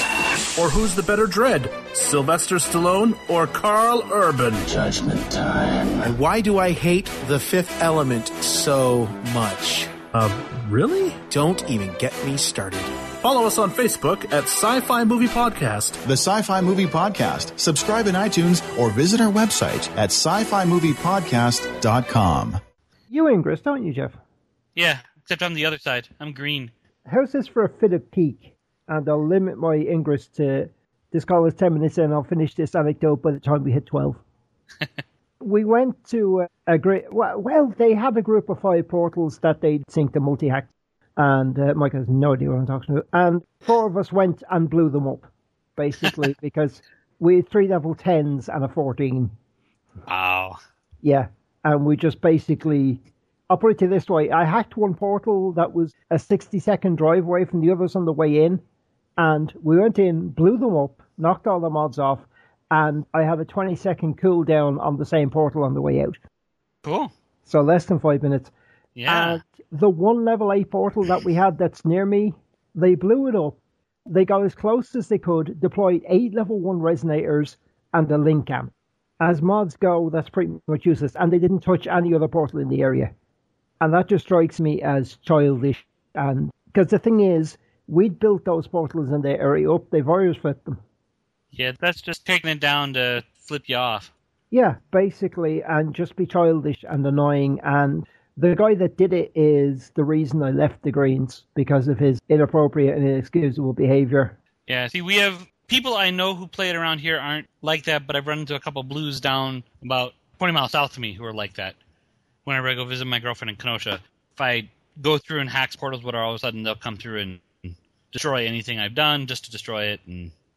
Or who's the better dread, Sylvester Stallone or Carl Urban? Judgment time. And why do I hate the fifth element so much? Uh, really? Don't even get me started. Follow us on Facebook at Sci Fi Movie Podcast. The Sci Fi Movie Podcast. Subscribe in iTunes or visit our website at sci fi movie podcast.com. You Ingress, don't you, Jeff? Yeah, except I'm the other side. I'm green. How's this for a fit of peak? And I'll limit my Ingress to this call is 10 minutes and I'll finish this anecdote by the time we hit 12. we went to a great well, they had a group of five portals that they'd synced the multi-hack and uh, mike has no idea what i'm talking about and four of us went and blew them up basically because we had three level 10s and a 14 wow yeah and we just basically i'll put it this way i hacked one portal that was a 60 second drive away from the others on the way in and we went in blew them up knocked all the mobs off and I have a 20 second cooldown on the same portal on the way out. Cool. So less than five minutes. Yeah. And Uh, the one level 8 portal that we had that's near me, they blew it up. They got as close as they could, deployed eight level 1 resonators and a link amp. As mods go, that's pretty much useless. And they didn't touch any other portal in the area. And that just strikes me as childish. And because the thing is, we'd built those portals in the area up, they virus flipped them. Yeah, that's just taking it down to flip you off. Yeah, basically, and just be childish and annoying. And the guy that did it is the reason I left the Greens because of his inappropriate and inexcusable behavior. Yeah, see, we have people I know who play it around here aren't like that, but I've run into a couple blues down about 20 miles south of me who are like that. Whenever I go visit my girlfriend in Kenosha, if I go through and hack portals with her, all of a sudden they'll come through and destroy anything I've done just to destroy it and